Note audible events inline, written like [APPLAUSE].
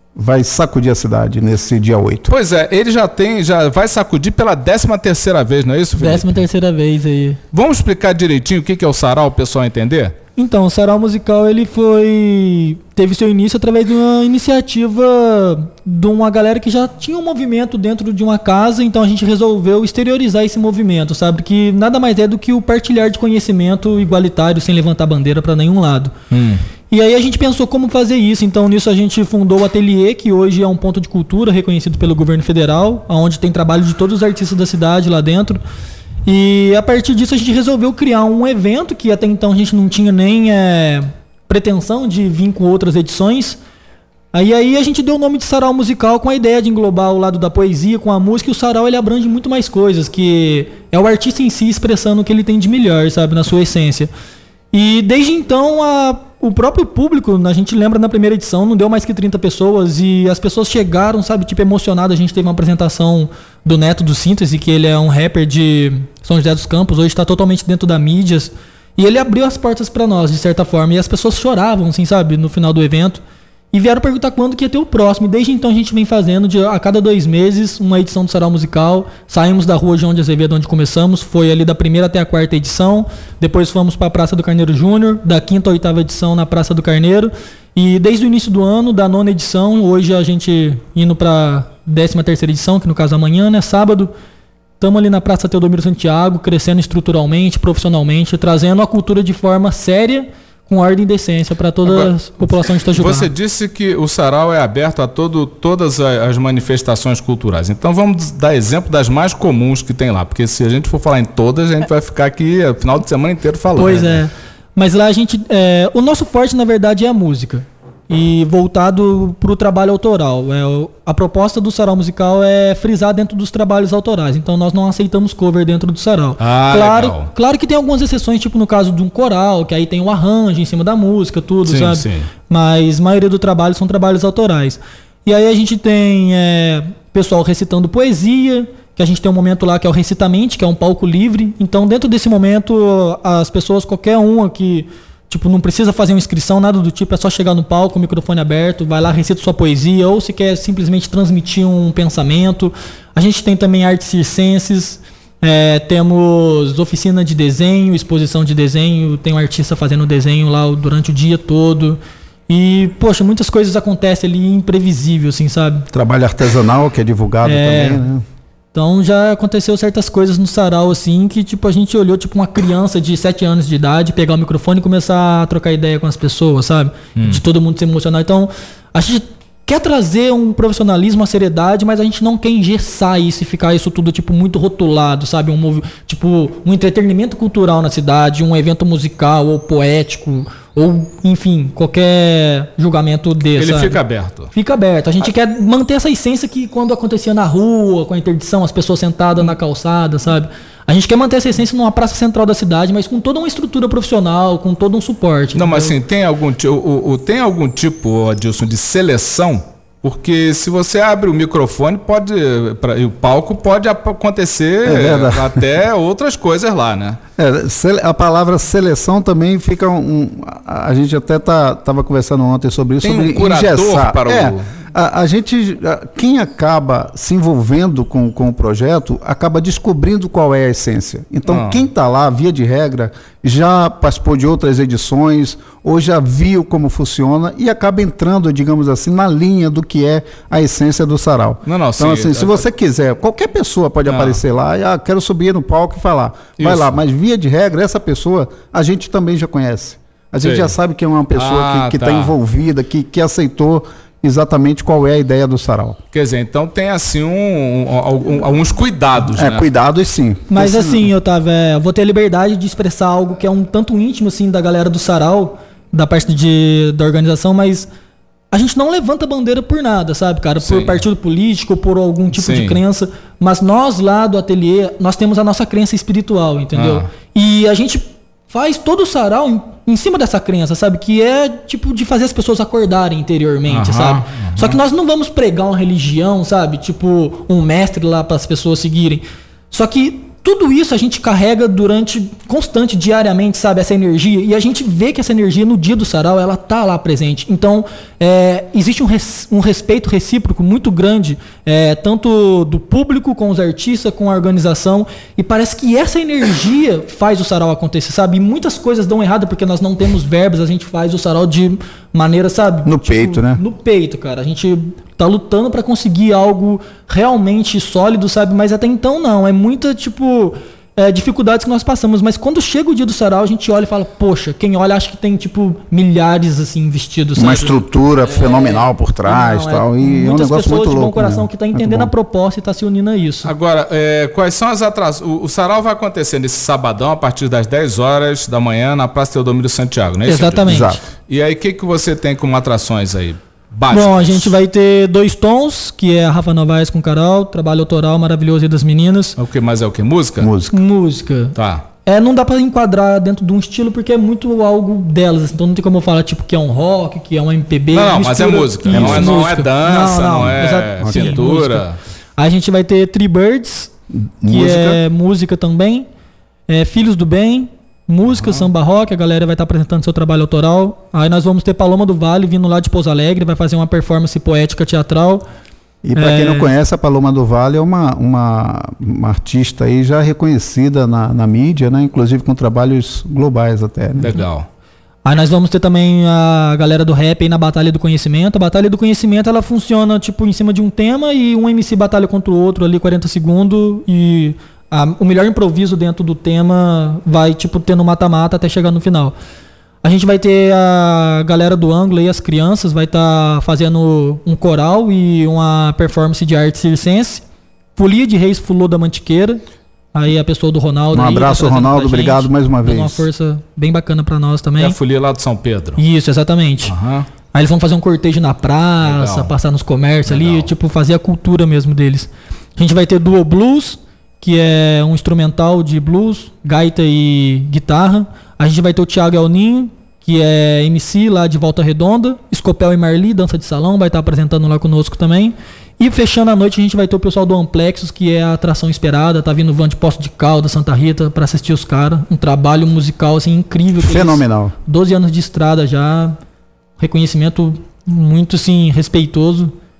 vai sacudir a cidade nesse dia 8. Pois é, ele já tem, já vai sacudir pela 13 terceira vez, não é isso, Felipe? Décima terceira vez aí. Vamos explicar direitinho o que é o sarau, o pessoal entender? Então, o sarau musical ele foi teve seu início através de uma iniciativa de uma galera que já tinha um movimento dentro de uma casa, então a gente resolveu exteriorizar esse movimento, sabe? Que nada mais é do que o partilhar de conhecimento igualitário sem levantar bandeira para nenhum lado. Hum. E aí a gente pensou como fazer isso. Então nisso a gente fundou o Ateliê, que hoje é um ponto de cultura reconhecido pelo governo federal, onde tem trabalho de todos os artistas da cidade lá dentro. E a partir disso a gente resolveu criar um evento que até então a gente não tinha nem é, pretensão de vir com outras edições. Aí, aí a gente deu o nome de sarau musical com a ideia de englobar o lado da poesia com a música e o sarau ele abrange muito mais coisas, que é o artista em si expressando o que ele tem de melhor, sabe, na sua essência. E desde então a o próprio público, a gente lembra na primeira edição, não deu mais que 30 pessoas e as pessoas chegaram, sabe, tipo, emocionadas. A gente teve uma apresentação do Neto do Síntese, que ele é um rapper de São José dos Campos, hoje está totalmente dentro da mídias. E ele abriu as portas para nós, de certa forma, e as pessoas choravam, assim, sabe, no final do evento. E vieram perguntar quando que ia ter o próximo. E desde então a gente vem fazendo de, a cada dois meses uma edição do Sarau Musical. Saímos da rua de onde Azevedo, onde começamos. Foi ali da primeira até a quarta edição. Depois fomos para a Praça do Carneiro Júnior. Da quinta a oitava edição na Praça do Carneiro. E desde o início do ano, da nona edição, hoje a gente indo para a décima terceira edição, que no caso amanhã, né, sábado. Estamos ali na Praça Teodomiro Santiago, crescendo estruturalmente, profissionalmente, trazendo a cultura de forma séria com ordem e decência para toda Agora, a população de Itajubá. Você disse que o sarau é aberto a todo, todas as manifestações culturais. Então vamos dar exemplo das mais comuns que tem lá, porque se a gente for falar em todas, a gente vai ficar aqui o final de semana inteiro falando. Pois né? é. Mas lá a gente. É, o nosso forte, na verdade, é a música e voltado para o trabalho autoral. É, a proposta do sarau musical é frisar dentro dos trabalhos autorais. Então nós não aceitamos cover dentro do sarau. Ah, claro, legal. claro que tem algumas exceções, tipo no caso de um coral, que aí tem um arranjo em cima da música, tudo, sim, sabe? Sim. Mas a maioria do trabalho são trabalhos autorais. E aí a gente tem é, pessoal recitando poesia, que a gente tem um momento lá que é o recitamente, que é um palco livre. Então dentro desse momento as pessoas, qualquer uma que Tipo, não precisa fazer uma inscrição, nada do tipo, é só chegar no palco, microfone aberto, vai lá, recita sua poesia, ou se quer simplesmente transmitir um pensamento. A gente tem também artes circenses, é, temos oficina de desenho, exposição de desenho, tem um artista fazendo desenho lá durante o dia todo. E, poxa, muitas coisas acontecem ali imprevisível, assim, sabe? Trabalho artesanal que é divulgado é, também, né? Então já aconteceu certas coisas no sarau assim que tipo a gente olhou tipo uma criança de 7 anos de idade pegar o microfone e começar a trocar ideia com as pessoas, sabe? Hum. De todo mundo se emocionar. Então a gente quer trazer um profissionalismo, uma seriedade, mas a gente não quer engessar isso e ficar isso tudo tipo muito rotulado, sabe? Um tipo um entretenimento cultural na cidade, um evento musical ou poético ou, enfim, qualquer julgamento desse. Ele fica aberto. Fica aberto. A gente quer manter essa essência que quando acontecia na rua, com a interdição, as pessoas sentadas na calçada, sabe? A gente quer manter essa essência numa praça central da cidade, mas com toda uma estrutura profissional, com todo um suporte. Não, entendeu? mas assim, tem algum, o, o, tem algum tipo, Adilson, de seleção porque se você abre o microfone, pode. Pra, o palco pode acontecer é até outras coisas lá, né? [LAUGHS] É, a palavra seleção também fica um. A gente até estava tá, conversando ontem sobre isso, Tem sobre um curador engessar. para é, o a, a gente, a, quem acaba se envolvendo com, com o projeto, acaba descobrindo qual é a essência. Então, ah. quem está lá, via de regra, já participou de outras edições, ou já viu como funciona e acaba entrando, digamos assim, na linha do que é a essência do sarau. Não, não, então, sim, assim, se você quiser, qualquer pessoa pode não. aparecer lá e ah, quero subir no palco e falar. Vai Isso. lá, mas via de regra, essa pessoa a gente também já conhece. A gente já sabe que é uma pessoa ah, que está tá envolvida, que, que aceitou exatamente qual é a ideia do sarau. Quer dizer, então tem assim um, um, alguns cuidados, é, né? cuidados sim. Mas Esse... assim, Otávio, é, eu vou ter a liberdade de expressar algo que é um tanto íntimo assim da galera do sarau, da parte de, da organização, mas a gente não levanta bandeira por nada, sabe, cara? Por Sim. partido político, por algum tipo Sim. de crença. Mas nós lá do ateliê, nós temos a nossa crença espiritual, entendeu? Ah. E a gente faz todo o sarau em, em cima dessa crença, sabe? Que é tipo de fazer as pessoas acordarem interiormente, Aham, sabe? Só que nós não vamos pregar uma religião, sabe? Tipo um mestre lá para as pessoas seguirem. Só que tudo isso a gente carrega durante constante, diariamente, sabe? Essa energia. E a gente vê que essa energia no dia do sarau, ela tá lá presente. Então, é, existe um, res- um respeito recíproco muito grande, é, tanto do público com os artistas, com a organização. E parece que essa energia faz o sarau acontecer, sabe? E muitas coisas dão errado porque nós não temos verbas, a gente faz o sarau de maneira, sabe? Tipo, No peito, né? No peito, cara. A gente tá lutando pra conseguir algo realmente sólido, sabe? Mas até então não. É muita, tipo, é, dificuldades que nós passamos. Mas quando chega o dia do sarau, a gente olha e fala, poxa, quem olha acha que tem, tipo, milhares, assim, investidos, Uma sabe? estrutura fenomenal por trás Não, tal. é E é um muitas negócio pessoas muito de bom louco. coração né? que tá Muito entendendo a proposta e tá se unindo a isso. Agora, é, quais são as atrações? O, o sarau vai acontecer nesse sabadão, a partir das 10 horas da manhã, na Praça Teodomiro Santiago, não é isso? Exatamente. Exato. E aí, o que, que você tem como atrações aí? Básicas. Bom, a gente vai ter dois tons, que é a Rafa Novaes com Carol, trabalho autoral maravilhoso aí das meninas. O que mais é o que? Música? Música. Música. Tá. É, não dá pra enquadrar dentro de um estilo porque é muito algo delas, assim, então não tem como eu falar tipo que é um rock, que é um MPB. Não, não, mas é música. Isso, não, é, não é música. dança, não, é exa- sim, pintura. música. Aí a gente vai ter Three Birds, que Música. é música também, é Filhos do Bem, música, samba rock, a galera vai estar apresentando seu trabalho autoral. Aí nós vamos ter Paloma do Vale vindo lá de Pouso Alegre, vai fazer uma performance poética teatral. E para É. quem não conhece, a Paloma do Vale é uma, uma, uma artista aí já reconhecida na, na mídia, né? inclusive com trabalhos globais até. Né? Legal. Aí nós vamos ter também a galera do rap aí na Batalha do Conhecimento. A Batalha do Conhecimento ela funciona tipo em cima de um tema e um MC batalha contra o outro ali 40 segundos e a- o melhor improviso dentro do tema vai tipo tendo mata-mata até chegar no final. A gente vai ter a galera do ângulo aí, as crianças, vai estar fazendo um coral e uma performance de arte circense. Folia de Reis Fulô da Mantiqueira. Aí a pessoa do Ronaldo. Um aí, tá abraço, pra Ronaldo, gente, obrigado mais uma vez. uma força bem bacana pra nós também. É a folia lá do São Pedro. Isso, exatamente. Aham. Aí eles vão fazer um cortejo na praça, Legal. passar nos comércios ali, Legal. tipo, fazer a cultura mesmo deles. A gente vai ter Duo Blues, que é um instrumental de blues, gaita e guitarra. A gente vai ter o Thiago Elninho, que é MC lá de Volta Redonda. Escopel e Marli, dança de salão, vai estar apresentando lá conosco também. E fechando a noite a gente vai ter o pessoal do Amplexos, que é a atração esperada. Tá vindo van de Poço de Calda, Santa Rita, pra assistir os caras. Um trabalho musical, assim, incrível. que eles- Fenomenal. 12 anos de estrada já, reconhecimento muito assim respeitoso